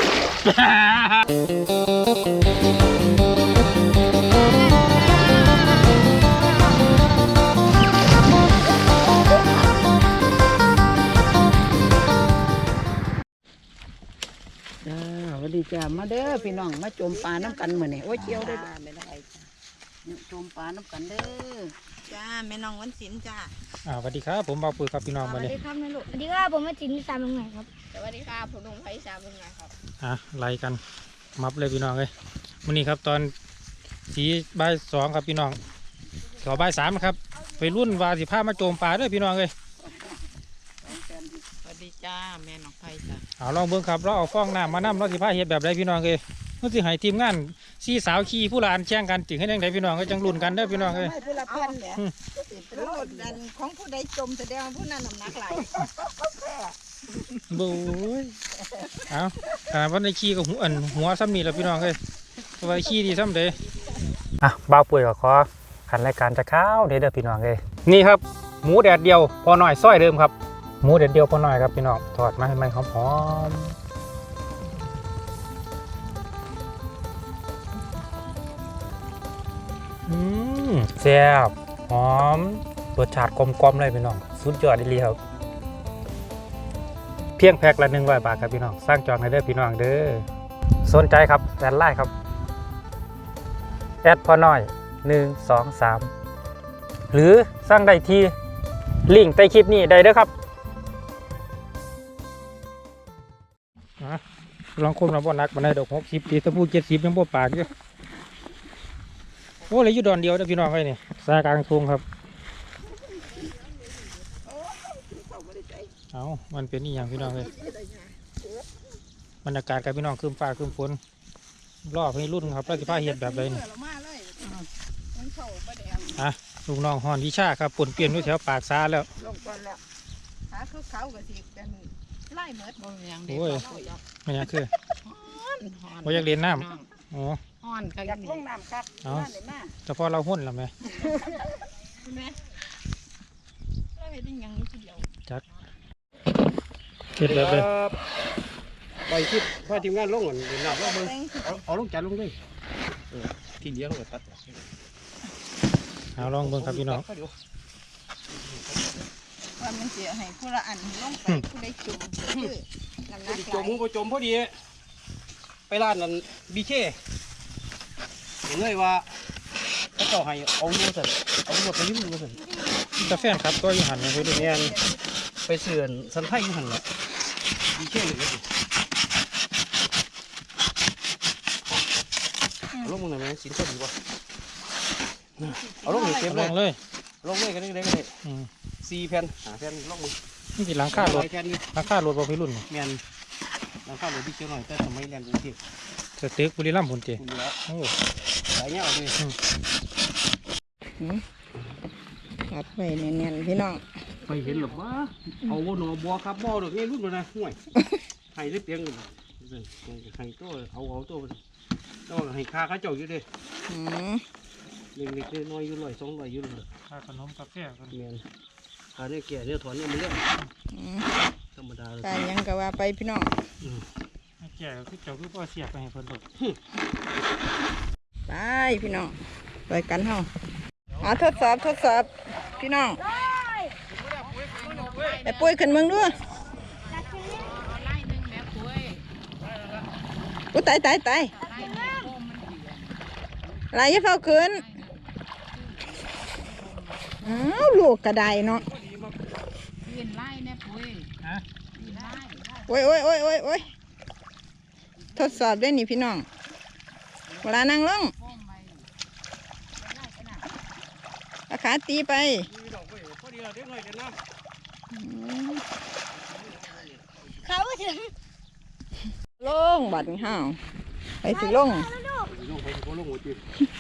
จ้าสวัสดีจ้ามาเด้อพี่น้องมาจมปลาน้ำกันมื้อนี้โอ้ยเจียวได้อไม่ได้เนี่ยจมปลาน้ำกันเด้อจ้าแม่น้องวันศิลป์จ้าอ่าสวัสดีครับ ผมบาวปุยครับพี่น้องสมาวัสเลยดีครับแม่ลูกสวัสดีครับผมมาจินนิสามโรงงานครับ สวัสดีค่ะผมหนุ่มไพศาลเป็นไงครับ อะไล่กันมับเลยพี่น้องเลยวันนี้ครับตอนสีบ่ายสองครับพี่น้องต่อบ่ายสามครับไปรุ่นวาสิผ้ามาโจมปลาเด้วยพี่น้องเลยสวัสดีจ้าแม่น้องไพจ้าเอาลองเบิ่งครับเราเอาฟองน้ำมาน้ำเราสิผ้าเฮ็ดแบบไรพี่น้องเลยเราสิให้ทีมงานสีสาวขี่ผู้หลานแข่งกันถึงให้ยังไงพี่น้องก็จังรุ่นกันเด้อพี่น้องเลยไม่ผู้ละพันเนี่ยอืมโลดดันของผู้ใดจมแสดงว่าผู้นั้นน้ำหนักไหลายบู๊ยเอาขนาดวันในขี่กับหัวอันหัวซ้ำนี่แหละพี่น้องเลยเพราะว่าขี่ดีซ้ำเด้อะบ้าวปุ๋ยก็ขอขันรายการจะข้าวเด้อเด้อพี่น้องเลยนี่ครับหมูแดดเดียวพอหน่อยซ้อยเดิมครับหมูแดดเดียวพอหน่อยครับพี่น้องทอดมาให้มันหอมๆอืมแซ่บหอมรสชาติกลมๆเลยพี่น้อง สุดยอดดีครับ เพียงแพ็คละหนึ่งร้อยบาทครับพี่น้อง สร้างจองให้เด้อพี่น้องเด้อสนใจครับแอดไลน์ครับแอดพอน้อยหนึ่งสองสามหรือสร้างได้ที่ลิงก์ใต้คลิปนี้ได้เด้อครับลองคมเราบ่หนักบันไดดอกหกสิบตีตะพูเจ็ดสิบยังบ่ปากอยู่โอ้เลยอยู่ดอนเดียวเด้อพี่น้องไอ้นี่สายกลางทุ่งครับ เอามันเป็นนี่อย่างพี่น้องเลยบรรยากาศกับพี่น้องคืมฟ้าคืมฝนรอบให้รุ่นครับราชพาเห็ดแบบใดนี่เรามาเลยมันเข้าบ่แดงลูกน้องฮอนวิชาครับปนเปลี่ยนด้วยแถวปากซาแล้วลงก่อนแล้วขาเขาเขาๆก็สิเป็นไล่เมดบ่ยังเด็กโอ้ยบ่อยากไม่อยากคือฮ้อนฮ้อนบ่อยากเรียนน้ำอ๋อฮ้อนค่ะอยากลงน้ำครับเอาบ้านเลยมาแต่พอเราหุ่นแล้วไหมแม่เราเฮ็ดอีหยังอยู่ผู้เดียว เห็ดแบบเลยไปคิดพาทีมงานลงก่อนเดี๋ยวนับว่ามึงแต่งเอาเอาลงจานลงเลยเออทีเดียวเราก็ตัดเอาลองเบิ่งครับพี่น้องเดี๋ยวว่ามันสิให้ผู้ละอันลงไปผู้ใดจมคือน้ำหนักไหจลามยมึงไปจมพอดี ไปร้านนั้นบีเคเห็นเลยว่าเขาเจ้าให้เอาเงินสั่นเอาหมดไปยืมเงินสั่นแต่แฟนครับตัวอยู่หันไปดูเนี่ย ไปเสื่อนสันไทยอยู่หันละบีเคเลยเอาลงมึงหน่อยไหมสินเท่าดีวะเอาลงเลยเต็มลเลอยงเลย ลงเลยกันได้กันได้อืมสี่แผ่นหาแผ่นลงมึงนี่สิหลังคารถแผ่นนี่หลังคารถบ่พี่รุ่นนี่แมนหลังคารถบิ๊กเจ้าหน่อยแต่ทำไมแรงกรุงเทพสเต็กบุรีรัมย์พุ่นเจคุณดูแล้วโอ้สายเงี้ยเอาดิอัดไว้แน่นๆพี่น้อง ไปเห็นหรอวะเอาหนอบัวครับบ่อดอกนี่รุ่นเลยนะห่วยให้เล็บเปียงเลยให้ตัวเอาเอาตัวต้องให้ค่าข้าเจ้าอยู่ดิอืมเล็กๆน้อยๆอยู่ร้อยสองร้อยอยู่เลยค่าขนมกาแฟกันแมนค่าเนี่ยแก่เนี่ยถอนเนี่ยมันเรื่องอืมธรรมดาเลยตายยังก็ว่าไปพี่น้องให้แก่คือเจ้าคือพ่อเสียบไปให้เพิ่นดอกไปพี่น้องไปกันเฮาเอาทดสอบทดสอบพี่น้อง ไอ้ปุ้ยขึ้นเมืองด้วยอุ้ยตายตายตายลายอยาเฝ้าขึ้นอ้าวลูกกระไดเนาะฮะโอ้ยโอ้ยโอ้ยโอ้ยโอ้ยทดสอบด้วยนี่พี่น้อง เวลานั่งลงเอาขาตีไปพอดี เราเด็กหน่อยเดี๋ยวน้เขาถึงลงบัดนี้ห้าวไปสิลงำลงไปลงหัวจี